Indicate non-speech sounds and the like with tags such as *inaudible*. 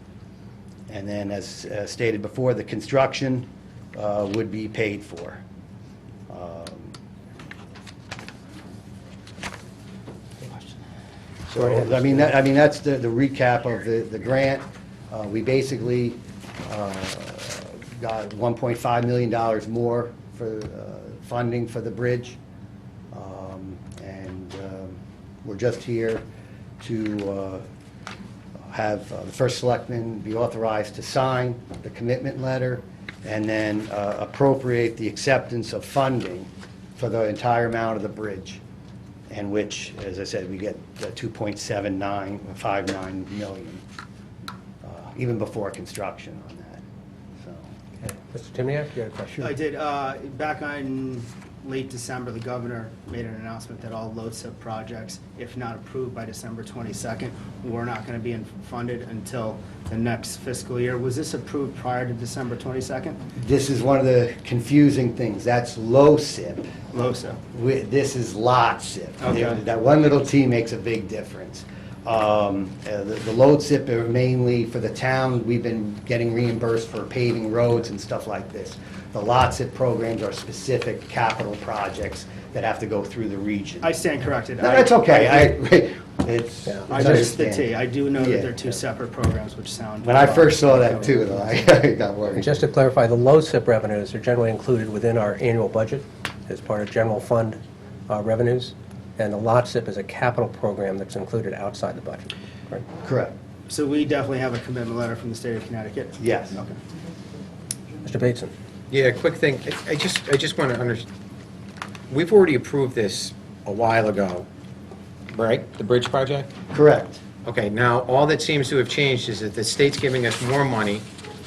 And then, as uh, stated before, the construction uh, would be paid for. Um, So, I mean, that, I mean, that's the the recap of the, the grant. Uh, we basically, uh, got one point five million dollars more for, uh, funding for the bridge. Um, and, um, we're just here to, uh, have uh, the first selectman be authorized to sign the commitment letter and then uh, appropriate the acceptance of funding for the entire amount of the bridge, and which, as I said, we get uh, 2.7959 million, uh, even before construction on that, so. Mr. Timniak, you had a question? I did, uh, back on late December, the governor made an announcement that all LoSiP projects, if not approved by December 22nd, were not going to be in- funded until the next fiscal year. Was this approved prior to December 22nd? This is one of the confusing things, that's low SIP. LoSiP. We- This is lot SIP. Okay. That one little T makes a big difference. Um, uh, The the load SIP are mainly for the town, we've been getting reimbursed for paving roads and stuff like this. The lot SIP programs are specific capital projects that have to go through the region. I stand corrected. No, that's okay, I, *laughs* it's. Yeah. I missed the T. understandable. I do know Yeah. that they're two separate programs, which sound. When I first saw that too, though, *laughs* I I got worried. Just to clarify, the low SIP revenues are generally included within our annual budget as part of general fund uh, revenues, and the lot SIP is a capital program that's included outside the budget. correct? Correct, So we definitely have a commitment letter from the state of Connecticut? yes. Okay. Mr. Bateson? Yeah, quick thing, I- I just, I just want to under, we've already approved this a while ago, right? The bridge project? Correct, Okay, now, all that seems to have changed is that the state's giving us more money,